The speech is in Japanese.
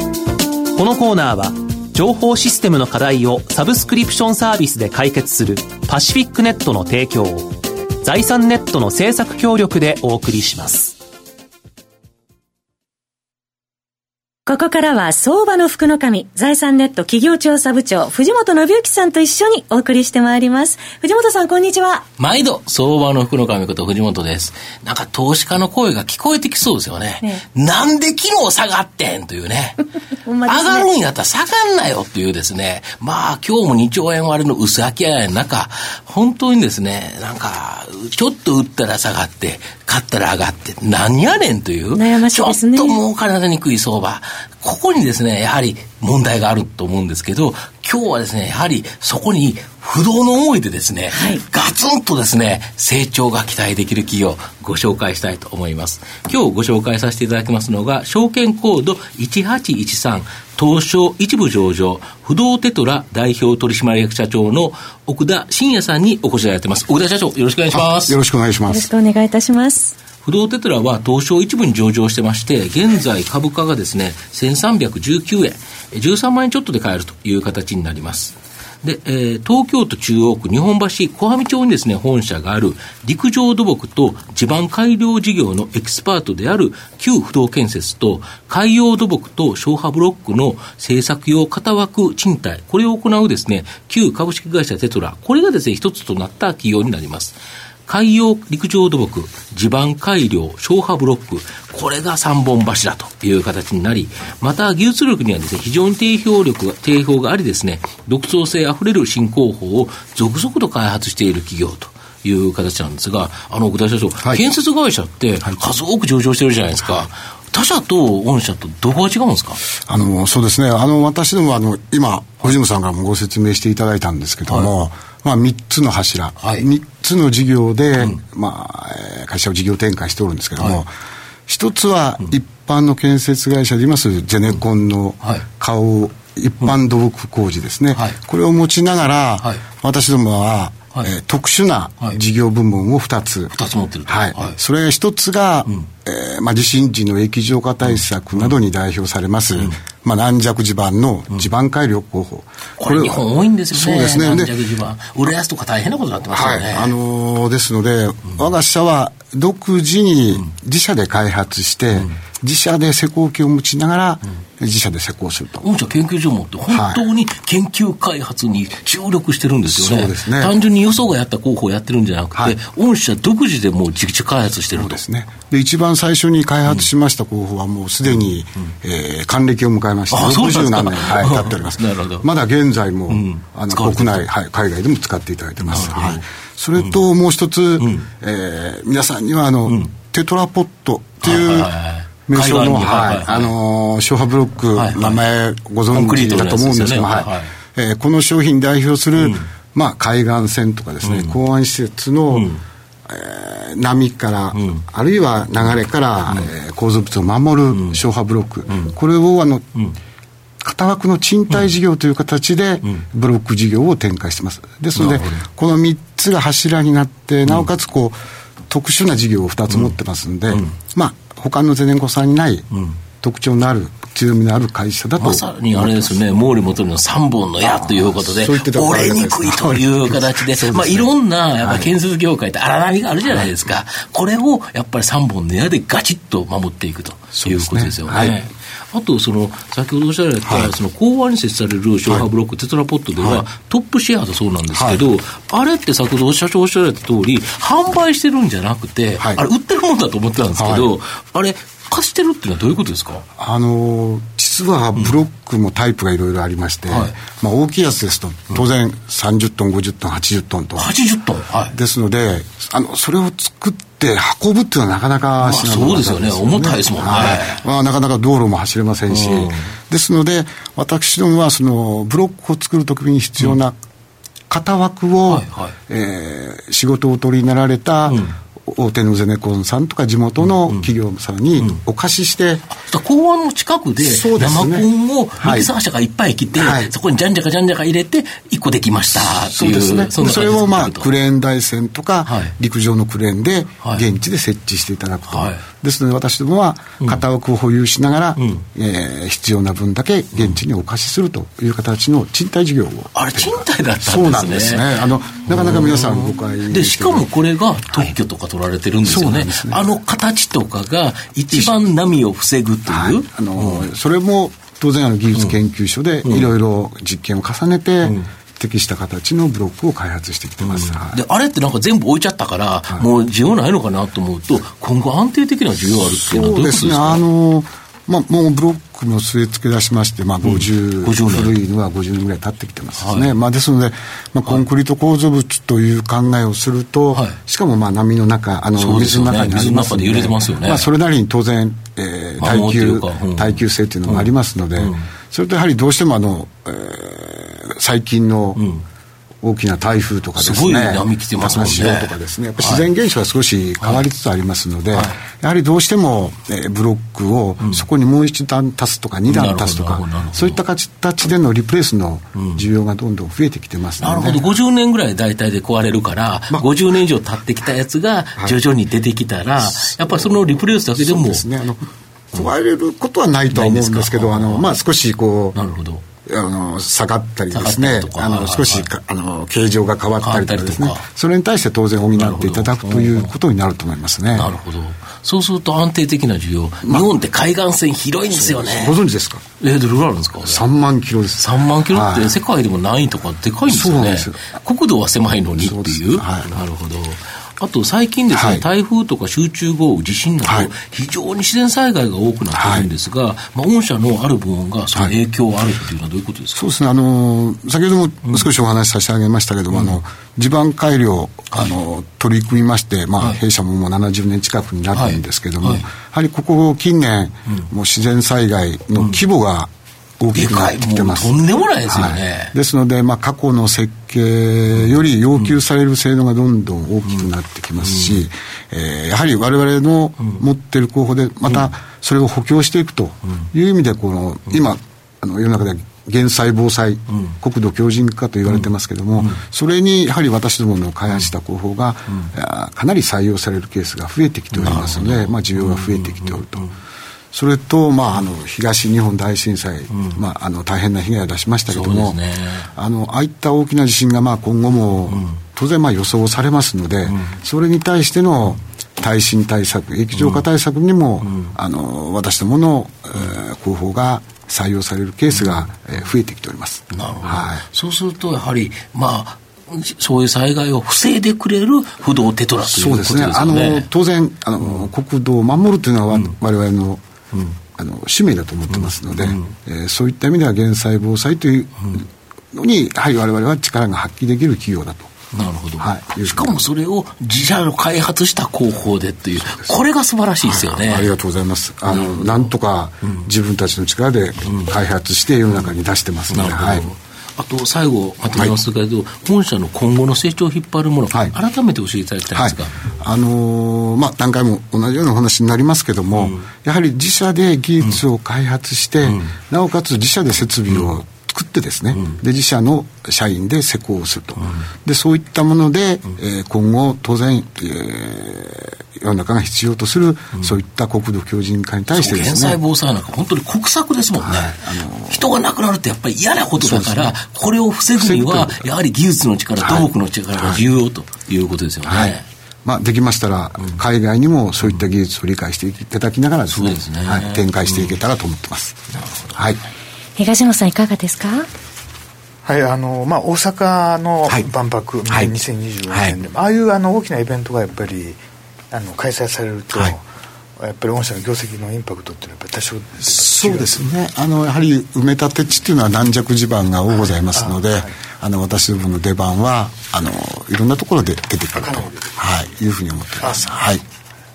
のコーナーは情報システムの課題をサブスクリプションサービスで解決するパシフィックネットの提供を財産ネットの政策協力でお送りします。ここからは相場の福の神、財産ネット企業調査部長、藤本信之さんと一緒にお送りしてまいります。藤本さん、こんにちは。毎度、相場の福の神こと藤本です。なんか投資家の声が聞こえてきそうですよね。ねなんで昨日下がってん？というね。ね上がるんやったら下がんなよっていうですね。まあ、今日も2兆円割れの薄明らや中、本当にですね、なんか、ちょっと売ったら下がって、買ったら上がって、何やねんという。悩ましいですね。ちょっと儲からにくい相場。ここにですね、やはり問題があると思うんですけど、今日はですね、やはりそこに不動の思いでですね、はい、ガツンとですね、成長が期待できる企業、ご紹介したいと思います。今日ご紹介させていただきますのが、証券コード1813、東証一部上場、不動テトラ代表取締役社長の奥田信也さんにお越しいただいてます。奥田社長、よろしくお願いします。よろしくお願いします。よろしくお願いいたします。不動テトラは東証一部に上場してまして、現在株価がですね、1319円、13万円ちょっとで買えるという形になります。で、えー、東京都中央区日本橋小網町にですね、本社がある陸上土木と地盤改良事業のエキスパートである旧不動建設と海洋土木と消波ブロックの製作用型枠賃貸、これを行うですね、旧株式会社テトラ、これがですね、一つとなった企業になります。海洋陸上土木、地盤改良、消波ブロック、これが三本柱という形になり、また技術力にはですね、非常に定評力、定評がありですね、独創性あふれる新工法を続々と開発している企業と。いう形なんですが、あの、奥田社長、はい、建設会社って数多く上場してるじゃないですか。はい。他社と御社とどこが違うんですか？あのそうですね。あの私どもあの今藤本さんからもご説明していただいたんですけども、はい、まあ、3つの柱、はい、3つの事業で、うん、まあ、会社を事業展開しておるんですけども、はい、1つは一般の建設会社で言いますゼネコンの顔、一般土木工事ですね、はい、これを持ちながら、私どもは、はい、えー、特殊な事業部門を2つ、2つ持ってるはい、はい、それ1つが、うん、えー、まあ、地震時の液状化対策などに代表されます、うん、まあ、軟弱地盤の地盤改良工法、うん、これ日本多いんですよね。そうですね。軟弱地盤。浦安とか大変なことになってますよね、はい、あのー、ですので、我が社は独自に自社で開発して、自社で施工機を持ちながら、自社で施工すると。御社研究所もって本当に研究開発に注力してるんですよね。そうですね。単純に予想がやった候補をやってるんじゃなくて、はい、御社独自でもう自治開発してるそうですね。で、一番最初に開発しました候補はもうすでに、うん、えー、還暦を迎えまして、60何年、はい、経っております。なるほど。まだ現在も、うん、あの国内、はい、海外でも使っていただいてます。はい。それともう一つ、うん、えー、皆さんにはあの、うん、テトラポットっていう、はいはいはい名称の、はい、あのー、消波ブロック、はい名前ご存知だと思うんですけど、はい。えこの商品代表する、まあ、海岸線とかですね、港湾施設の、えー、波から、あるいは流れから、えー、構造物を守る消波ブロック、これをあの、型枠の賃貸事業という形で、ブロック事業を展開してます。ですので、この3つが柱になって、なおかつこう、特殊な事業を2つ持ってますんで、まあ、他のゼネコさんにない特徴のある強みのある会社だと。まさにあれですね。毛利元の3本の矢ということで折れにくいという形でまあ、いろんなやっぱ建設業界って荒波があるじゃないですか、これをやっぱり3本の矢でガチッと守っていくということですよね。あと、その、先ほどおっしゃられた、はい、その、港湾に設置される消波ブロック、はい、テトラポットでは、はい、トップシェアだそうなんですけど、あれって先ほど社長おっしゃられた通り、販売してるんじゃなくて、あれ、売ってるもんだと思ってたんですけど、あれ、貸してるっていうのはどういうことですか？あの実はブロックもタイプがいろいろありまして、うんはい、まあ、大きいやつですと当然30トン50トン80トンと。80トン、はい、ですのであのそれを作って運ぶっていうのはなかなかしなかったね、まあ、そうですよね。重たいですもんね、はい。まあ、なかなか道路も走れませんし、うん、ですので私どもはそのブロックを作るときに必要な型枠を、はいはい、えー、仕事をお取りになられた、うん大手のゼネコンさんとか地元の企業さんにお貸しして、港湾の近くで生コンをミキサー車がいっぱい来て、はい、そこにじゃんじゃかじゃんじゃか入れて、1個できましたっていう。そうですね。それをまあ、クレーン台船とか、陸上のクレーンで、現地で設置していただくと。ですので、私どもは、型枠を保有しながら、うん、えー、必要な分だけ現地にお貸しするという形の賃貸事業を。あれ、賃貸だったんですね。そうなんですね。あの、なかなか皆さん誤解で、しかもこれが特許とか取られてるんですよね。はい、ね。あの形とかが一番波を防ぐという。はい、あの、それも、当然あの技術研究所でいろいろ実験を重ねて、適した形のブロックを開発してきてます、うん、であれってなんか全部置いちゃったから、はい、もう需要ないのかなと思うと今後安定的な需要あるっていうのはどういうことですか？あのまあ、もうブロックも据え付け出しまして、まあ50、うん、古いのは50年ぐらい経ってきてますね、はい、まあ、ですので、まあ、コンクリート構造物という考えをすると、はい、しかもまあ波の中、あの水の中にありますので、でね、まあ、それなりに当然、えー、耐久、うん、耐久性というのもありますので、うん、それとやはりどうしてもあの、えー、最近の、大きな台風とかですね、すごい波来てますもんね。とかですね、やっぱ自然現象は少し変わりつつありますので、はい、やはりどうしても、えー、ブロックをそこにもう一段足すとか、二段足すとか、そういった形でのリプレイスの需要がどんどん増えてきてますので、なるほど、50年ぐらい大体で壊れるから、まあ、50年以上経ってきたやつが徐々に出てきたら、はい、やっぱりそのリプレイスだけでも。そうですね。あの壊れることはないとは思うんですけど、あのまあ、少しこう、なるほどあの下がったりですね。あの少しあの形状が変わったりとかですね。それに対して当然補っていただくということになると思いますね。なるほど。そうすると安定的な需要、日本って海岸線広いんですよね。ご存知ですか？えー、どれぐらいあるんですか？3万キロです。3万キロって世界でもないとかでかいんですよね、国土は狭いのにっていう、はい、なるほどあと最近ですね、はい、台風とか集中豪雨、地震など、非常に自然災害が多くなっているんですが、はい、まあ、御社のある部門がその影響あるっていうのはどういうことですか、そうですね、あの先ほども少しお話しさせてあげましたけども、うん、あの地盤改良、あの取り組みまして、まあ、弊社ももう70年近くになるんですけども、やはりここ近年、うん、もう自然災害の規模が、大きくなってきてます。とんでもないですよね。はい、ですので、まあ、過去の設計より要求される性能がどんどん大きくなってきますし、うん、えー、やはり我々の持ってる候補で、またそれを補強していくという意味で、この、今、あの世の中で減災防災、国土強靭化と言われてますけれども、それにやはり私どもの開発した工法が、かなり採用されるケースが増えてきておりますので、まあ、需要が増えてきておると。それと、まあ、あの東日本大震災、うん、まあ、あの大変な被害を出しましたけども、ね、あのああいった大きな地震が、まあ、今後も、うん、当然まあ予想されますので、うん、それに対しての耐震対策、液状化対策にも、あの私どもの、えー、広報が採用されるケースが、えー、増えてきております。なるほど、はい、そうするとやはり、まあそういう災害を防いでくれる不動テトラということですね。そうですね。あの当然あの、国土を守るというのは、うん、我々のあの使命だと思ってますので、うん、えー、そういった意味では減災防災というのに、やはり我々は力が発揮できる企業だと。なるほど、はい、しかもそれを自社の開発した工法でっていう、これが素晴らしいですよね、はい、ありがとうございます、あのなんとか自分たちの力で開発して世の中に出してますので、はいあと最後、まとめますけど、はい、本社の今後の成長を引っ張るもの、はい、改めて教えていただきたいんですか、はい、あのー、まあ、何回も同じようなお話になりますけども、うん、やはり自社で技術を開発して、うん、なおかつ自社で設備を作ってですね、うん、で自社の社員で施工をすると、うん、でそういったもので、うん、えー、今後当然、えー、世の中が必要とする、そういった国土強靭化に対してですね。減災防災なんか本当に国策ですもんね、はい、あのー、人が亡くなるってやっぱり嫌なことだから、ね、これを防ぐにはやはり技術の力土木の力が重要ということですよね、はい。はいまあ、できましたら、海外にもそういった技術を理解していただきながらですね,、はい、展開していけたらと思ってます。なるほど。はい。東野さんいかがですか？はいあのまあ、大阪の万博、はい、2024年で、はい、ああいうあの大きなイベントがやっぱりあの開催されると、はい、やっぱり御社の業績のインパクトっていうのはやっぱり多少そうですね。あのやはり埋め立て地っていうのは軟弱地盤が多ございますので、はい、あの私どもの出番はあのいろんなところで出てくると、はい、い。うふうに思っています。はい。